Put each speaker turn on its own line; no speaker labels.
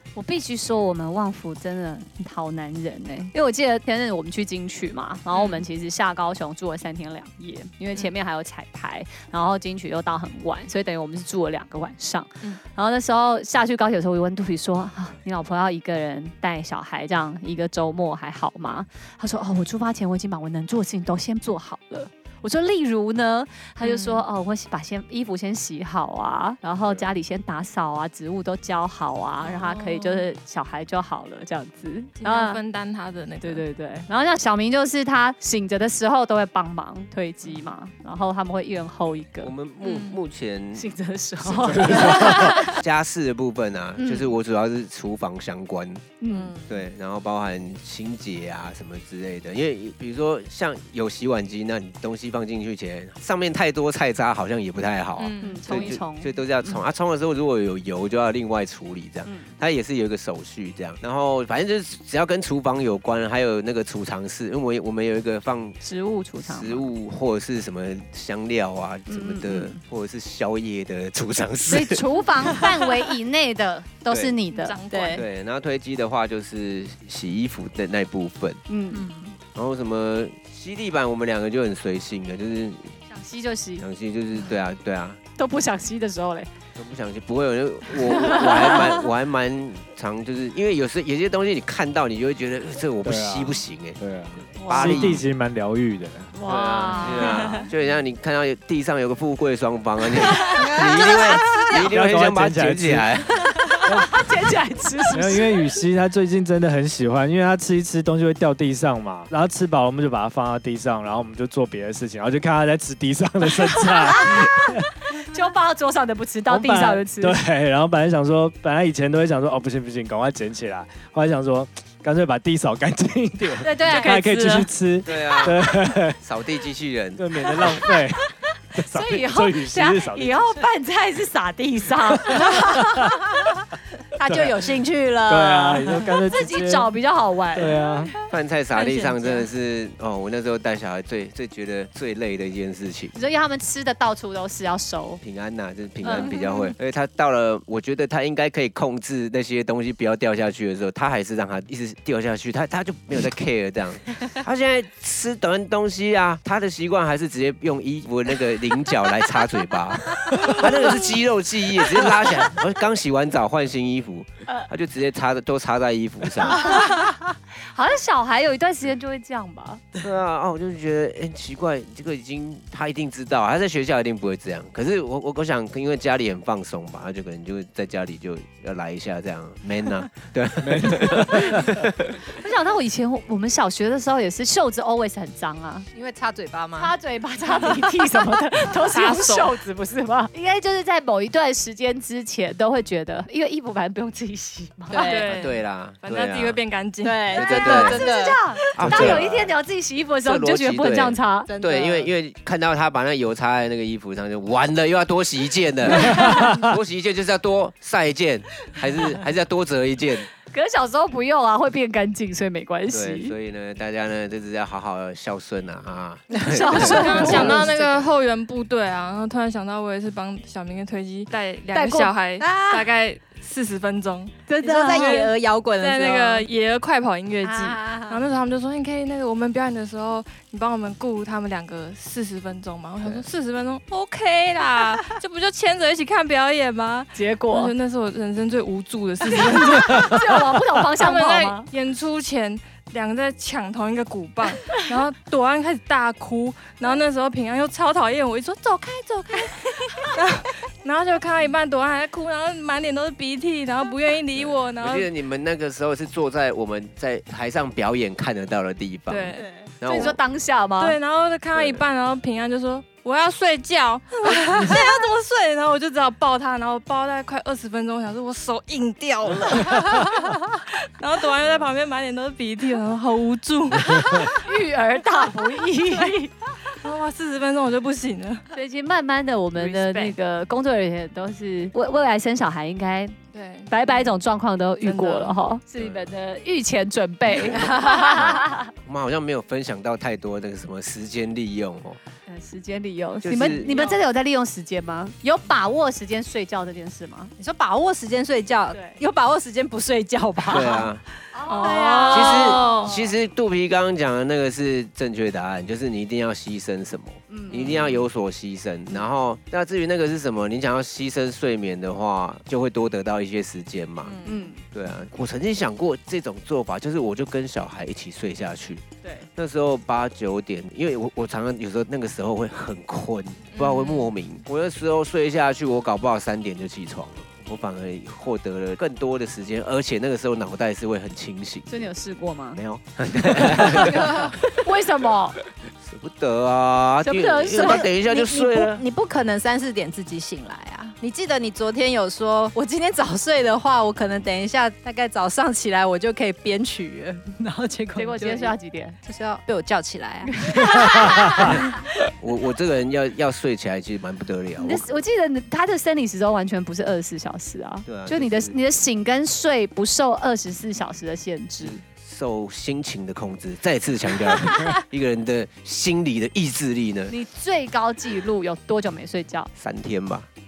我必须说，我们旺福真的好男人呢、因为我记得前阵子我们去金曲嘛，然后我们其实下高雄住了三天两夜，因为前面还有彩排，然后金曲又到很晚，所以等于我们是住了两个晚上。
嗯
然后那时候下去高铁的时候，我就问杜比说：“啊，你老婆要一个人带小孩这样一个周末还好吗？”他说：“哦，我出发前我已经把我能做的事情都先做好了。”我说：“例如呢？”他就说：“哦，我把先衣服先洗好啊，然后家里先打扫啊，植物都浇好啊，让他可以就是小孩就好了这样子。”
尽
然
量
后。
分担他的那个。
对对对，然后像小明就是他醒着的时候都会帮忙推机嘛，然后他们会一人吼一个
我。们目
嗯
目前
醒着的时候，
家事的部分啊，
嗯
就是我主要是厨房相关，
嗯，
对，然后包含清洁啊什么之类的。因为比如说像有洗碗机，那你东西放进去前，上面太多菜渣好像也不太好啊。
嗯
嗯，
所
冲
以
一
就
冲，
所以都是要冲啊。冲的时候如果有油，就要另外处理这样。
嗯
它也是有一个手续这样。然后反正就是只要跟厨房有关，还有那个储藏室，因为我也我们有一个放
植物储藏嘛，
食物或者是什么香料啊什么
嗯嗯
的
嗯，
或者是宵夜的 储藏
所
室
以。厨房范围以内的都是你的，
掌管
对，
对，然后推机的话就是洗衣服的那一部分，
嗯，
然后什么吸地板，我们两个就很随性的，就是
想吸就吸，
想吸就是对啊对啊，
都不想吸的时候嘞，
都不想吸，不会有人我我还蛮 我还蛮常就是因为有时有些东西你看到你就会觉得呃这我不
对啊
吸不行哎，
对啊，
巴
吸
黎
地其实蛮疗愈的。
对啊，对啊，就很像你看到有地上有个富贵双方啊， 你你一定会你一定会想把它捡起来，
捡起来吃是
没
不
有，
是？
因为雨熙她最近真的很喜欢，因为她吃一吃东西会掉地上嘛，然后吃饱了我们就把它放到地上，然后我们就做别的事情，然后就看她在吃地上的 剩菜。
就放到桌上的不吃，到地上就吃
我。本来对，然后本来想说，本来以前都会想说，哦，不行不行，赶快捡起来。后来想说，干脆把地扫干净一点，
对啊对，
还可以继续吃，
对啊，扫地机器人，
就免得浪 费。
所以以
所
后
以雨熙
等
是扫
下
地
以后饭菜是撒地上，
他就有兴趣了。
对啊，你就干脆
自
直接
己找。比较好玩。
对啊，
饭菜撒地上真的是哦，我那时候带小孩最最觉得最累的一件事情。
你说要他们吃的到处都是，要熟。
平安呐、就是平安比较会，而且他到了，我觉得他应该可以控制那些东西不要掉下去的时候，他还是让他一直掉下去，他他就没有在 care 这样。他现在吃短东西啊，他的习惯还是直接用衣服的那个菱角来擦嘴巴，他那个是肌肉记忆，直接拉起来。我刚洗完澡换新衣服，他就直接擦的都擦在衣服上。
好像小孩有一段时间就会这样吧。
对啊，啊，我就觉得，哎、奇怪，这个已经他一定知道，他在学校一定不会这样。可是我我我想，因为家里很放松吧，他就可能就在家里就要来一下这样，man 啊，
我想到我以前我们小学的时候也是，袖子 always 很脏啊，
因为擦嘴巴吗？
擦嘴巴、擦鼻涕什么 的都是用袖子，不是吗？应该就是在某一段时间之前都会觉得，因为衣服反正不用自己洗嘛。
对
啊对啦，
反正他自己会变干
啊
净。
对
对
真
对对
哎是
的真
这
的
样。
啊
当
对
有一天你要自己洗衣服的时候，
这
你
逻辑
就觉得不能这样擦。
真的。
对，因为因为看到他把那油擦在那个衣服上，就完了，又要多洗一件 的，多洗一件就是要多晒一件，还是还是要多折一 件。
可是小时候不用啊，会变干净，所以没关
对，
系。
所以呢，大家呢就是要好好地孝顺啊啊，
小时 候
刚刚想到那个后援部队啊，然后突然想到我也是帮小明跟推机带两
带
个
过
小孩，
啊
大概四十分钟，
真的在野鹅摇滚的时
在
候，
那个野鹅快跑音乐季。然后
啊
那时候他们就说：“哎你可以那个我们表演的时候，你帮我们顾他们两个四十分钟嘛。”我想说四十分钟 OK 啦，这不就牵着一起看表演吗？
结
我觉
果
得那是我人生最无助的事情。就是
就往不同方
他
向
们
跑
在
吗？
演出前，两个在抢同一个鼓棒，然后朵安开始大哭，然后那时候平安又超讨厌我，一直说走开走开， 然后然后就看到一半朵安还在哭，然后满脸都是鼻涕，然后不愿意理我，然
我
后
记得你们那个时候是坐在我们在台上表演看得到的地方，
对。
然
所
后
以
我
你说 当下吗？
对，，然后就看到一半，然后平安就说我要睡觉， 现在要怎么睡？然后我就只好抱他，然后抱大概快二十分钟，我想说我手硬掉了， 然后朵安又在旁边满脸都是鼻涕，然后好无助，
育儿大不 易。
然后哇四十分钟我就不行了，
所以其实慢慢的，我们的
Respect
那个工作人员都是未未来生小孩，应该
对，
百百种状况都遇过了
真的
哈，是你们的预前准备。
我们好像没有分享到太多那个什么时间利用哦。
呃 时间利用，
就是
你们你们真的有在利用时间吗？有把握时间睡觉这件事吗？
你说把握时间睡觉
对，
有把握时间不睡觉吧？
对啊，
哦
其实其实肚皮刚刚讲的那个是正确答案，就是你一定要牺牲什么，
嗯
你一定要有所牺牲。然后那至于那个是什么，你想要牺牲睡眠的话，就会多得到一些时间嘛。
嗯
嗯，
对啊，我曾经想过这种做法，就是我就跟小孩一起睡下去。
对，
那时候八九点，因为我我常常有时候那个时候会很困，
嗯
不知道会莫名。我那时候睡下去，我搞不好三点就起床了。我反而获得了更多的时间，而且那个时候脑袋是会很清醒。
所以你有试过吗？
没有，
为什么？
舍不得啊，
舍不得
因为因为他等一下就睡
你你
了
不。你不可能三四点自己醒来啊！你记得你昨天有说，我今天早睡的话，我可能等一下大概早上起来我就可以编曲了，然后结果
结果今天睡到几点？
就是要被我叫起来啊！
我我这个人要要睡起来其实蛮不得了。
你
我
的我记得你他的生理时钟完全不是二十四小时啊，
对啊
就你的
就是
你的醒跟睡不受二十四小时的限制。
受心情的控制，再次强 调，一个人的心理的意志力呢，
你最高纪录有多久没睡觉？
三天吧。